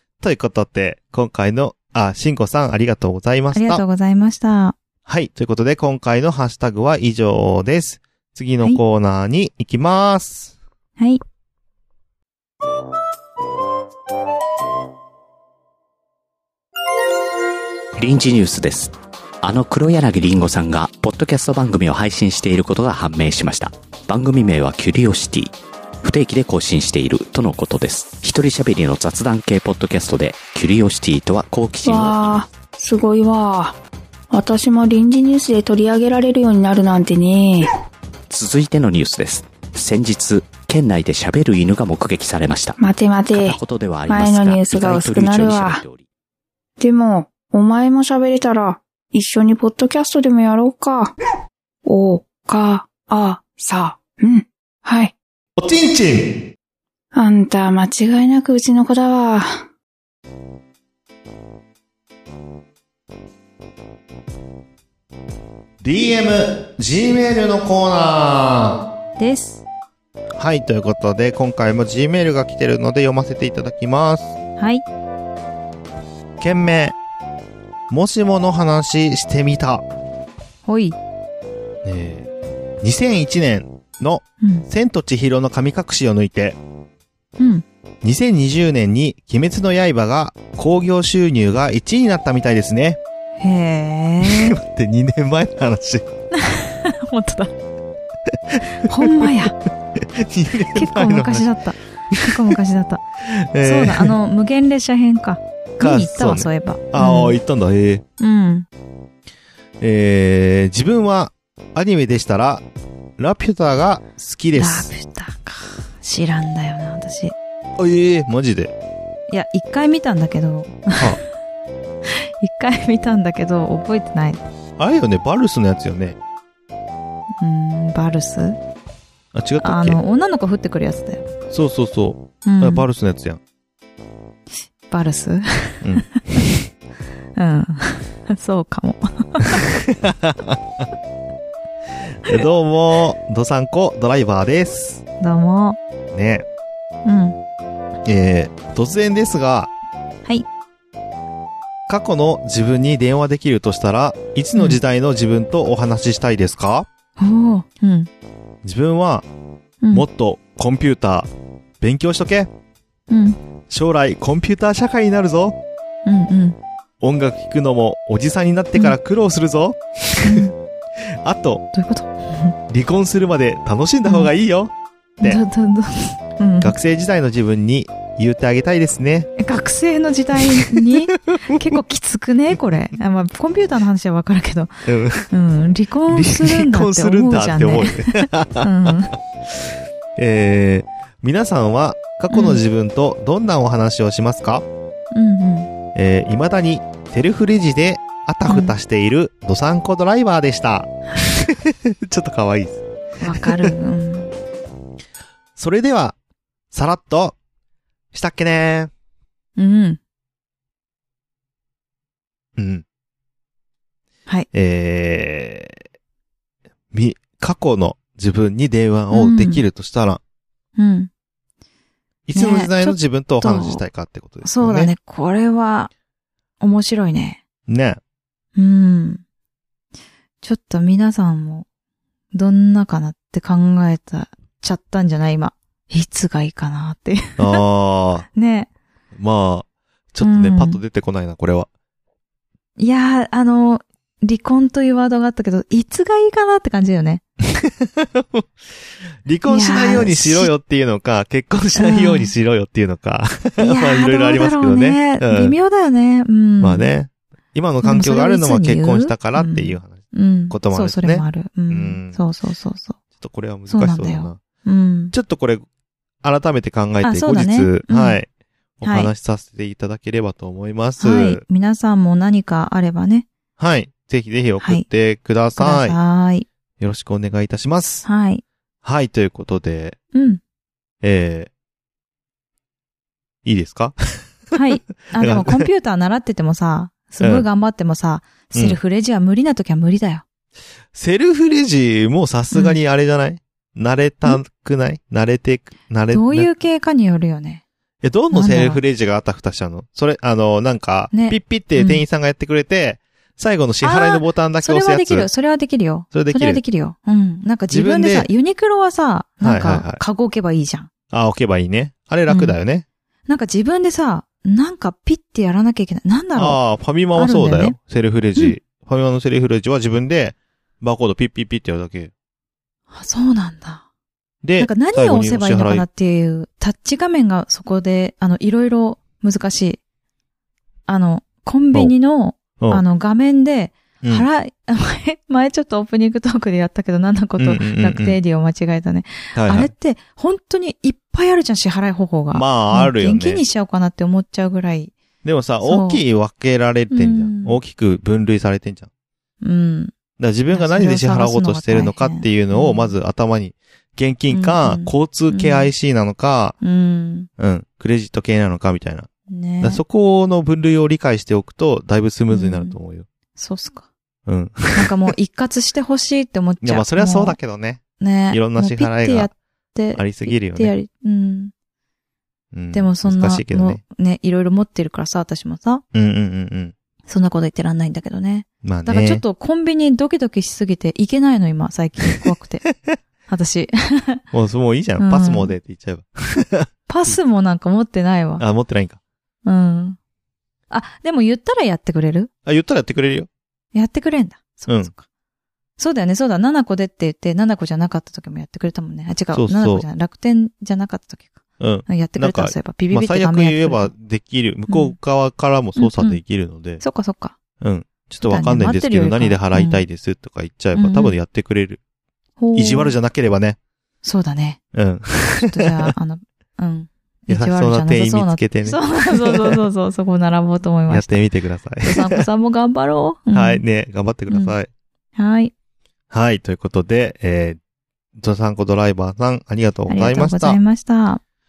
ということで、今回の、あ、しんこさん、ありがとうございまありしがとた。うございました。はい。ということで、今回のハッシュタグは以上です。次のはいコーナーに行きます。はい。臨時ニュースです。あの黒柳りんごさんが、ポッドキャスト番組を配信していることが判明しました。番組名はキュリオシティ。不定期で更新しているとのことです。一人喋りの雑談系ポッドキャストで、キュリオシティとは好奇心をわあ、すごいわ。私も臨時ニュースで取り上げられるようになるなんてね。続いてのニュースです。先日、県内で喋る犬が目撃されました。待て待て片。言ではありますが、前のニュースが薄くなるわ意外と流暢に喋っておりでも、お前も喋れたら、一緒にポッドキャストでもやろうか。お、か、あ、さ、うん。はい。おちんちんあんた、間違いなくうちの子だわ。 !DM、Gmail のコーナです。ーはい。ということで、今回も Gmail が来てるので読ませていただきます。はい。件名。もしもの話してみた。ほい。えー2001年のうん。千と千尋の神隠しを抜いて、うん。 2020年に鬼滅の刃が興行収入が1位になったみたいですね。 へえ。待って、2年前の話。 本当だ。 ほんまや。 2 結年構前の昔話。だった。結構 昔だった。えーそうだ、あの、無限列車編か。見かに行ったわ、そうねそういえば。ああ、うん言ったんだ。えーうん。えー自分はアニメでしたら、ラピュタが好きでラす。ピュタか。知らんだよな、私。いあええマジで。や、一回見たんだけど、あ、 一回見たんだけど、覚えてない。あれよね、バルスのやつよね。うん、バルスあ、違ったあっけの、女の子降ってくるやつだよ。そうそうそうう。ん。バルスのやつやん。バルスうん。 うん。 そうかも。えどうも、ドサンコドライバーです。どうも。ねうん。えー、突然ですが、はい。過去の自分に電話できるとしたら、いつの時代の自分とお話ししたいですか、おお。うん。自分は、うんもっとコンピューター、勉強しとけ。うん。将来コンピューター社会になるぞ。うんうん。音楽聴くのもおじさんになってから苦労するぞ。 あと、どういうこと離婚するまで楽しんだ方がいいよ。でど、ど、ど、うん。学生時代の自分に言ってあげたいですね。学生の時代 に結構きつくねこれ。あまあ、コンピューターの話はわかるけど。うんうん。離婚するんだって思うじゃんね。離婚するんだって思うよね。 えー、皆さんは過去の自分とどんなお話をしますか、うん。うんえー、未だにセルフレジであたふたしているドサンコドライバーでした。 ちょっと可愛いです。うん。わかる。うん。それでは、さらっと、したっけねうん。うん。はい。えー、み、過去の自分に電話をできるとしたら、うん。いつの時代ねちょっのと自分とお話ししたいかってことですそようね。だね。これは、面白いね。ね。うん。ちょっと皆さんも、どんなかなって考えたちゃったんじゃない今。いつがいいかなって いう。ああ、ね。まあ、ちょっとね、うんパッと出てこないな、これは。 いやー、あの、離婚というワードがあったけど、いつがいいかなって感じだよね。離婚しないようにしろよっていうのか、結婚しないようにしろよっていうのか。いや ー、まあいろいろありますけどうだねろううん微妙だよね。うん。まあ。ね、今の環境があるのは結婚したからっていう話。ちうん。こともあるしねそう、それもある。ううんん。そうそうそうそょっとこれは難しそそううだななんだよ。うん。ちょっとこれ、改めて考えあて、そ後うだ日、ねうんはい。おはい話しさせていただければと思います。ははいい。。皆さんも何かあればね、ぜひぜひ送ってくだください。さい。よろしくお願いいたします。はい。はい、ということで、うん。えー、いいですか はい。あ、でもコンピューター習っててもさ、すごい頑張ってもさ、うんセルフレジは無理な時は無理だよ。セルフレジ、もうさすがにあれじゃない、慣れたくない慣れてく、慣れどういなう系かによるよね。え、どのなんだろうセルフレジがあたふたしたのそれ、あの、なんか、ねピッピって店員さんがやってくれて、最後の支払いのボタンだけそ押れすはやでつ。きるよ。それはできるよ。それできるはできるよ。うん。なんか自分でさ自分、ユニクロはさ、なんはいはいはいか、カゴ置けばいいじゃん。あ、置けばいいね。あれ楽だよね。なんか自分でさ、なんかピッてやらなきゃいけない。なんだろああ、ファミマはそうだよ。あるんだよセルフレジ、うんファミマのセルフレジは自分で、バーコードピッピッピッってやるだけ。う。あそうなんだ。で、なんか何を押せばいいのかなっっていう、タッチ画面がそこで、あの、いろいろ難しい。あの、コンビニの、てあ、の、画面で、うんうん払い、 前、前ちょっとオープニングトークでやったけど、なんだこうんと、うんうんうん楽天エディを間違えたね。はいはいあれって、本当にいっぱいあるじゃん、支払い方法が。まあ、あるよ現金ねに。しちゃおうかなって思っちゃうぐらい。でもさ、そう大きい分けられてんじゃんう。ん大きく分類されてんじゃん。だかうん。ら自分が何で支払おうとしてるのかっていうのを、それまを探すず頭に、現金か、うんうん交通系 IC なのか、うん。うん、クレジット系なのかみたいな。だかねらそこの分類を理解しておくと、だいぶスムーズになると思うよ。そうっすか。うん。なんかもう一括してほしいって思っいちや、ゃう。まあ、それはそうだけけどね。ど。ねいろんな支払いがもうピッてやってありすぎるよねピッてやり、うん。うんでもそんな、難しいけどもね。うね、いろいろ持ってるからさ、私もさ、うんうんうんうん。そんなこと言ってらんないんだけどね。まあね。だからちょっとコンビニドキドキしすぎて行けないの今、最近。怖くて。私。 もう、そうもういいじゃん。うんパスモでって言っちゃえば。パスもなんか持ってないわ。あ、持ってないんか。うん。あ、でも言ったらやってくれるあ、言ったらやってくれるよ。やってくれんだ。そっうんかそっか。そうだよね、そうだ。7個でって言って、7個じゃなかった時もやってくれたもんね。あ、違う。そうそう7個じゃない。楽天じゃなかった時か。うん。やってくれなたんかそういえば、ビビまあ、ビって最画悪面言やえってくれたばできる。向こう側からも操作できるので。そっかそっか。うん。ちょっとわかんないんですけど、そうだ何ねで払いたいですとか言っちゃえば、うん多分やってくれる。ほー意地悪じゃなければね。そうだね。 うん。ちょっとじ ゃあ、あの、うん。優しそうな店員見つけてね。そうそうそうそうそう、そこ並ぼうと思いやまっした。てみてくださおい。散歩さんも頑張ろう。うんはい。。ね、頑張ってください。はい。はい。ということで、えー、ゾサンコドライバーさん、ありがとうあごりざがいまとうごしざたい。ました。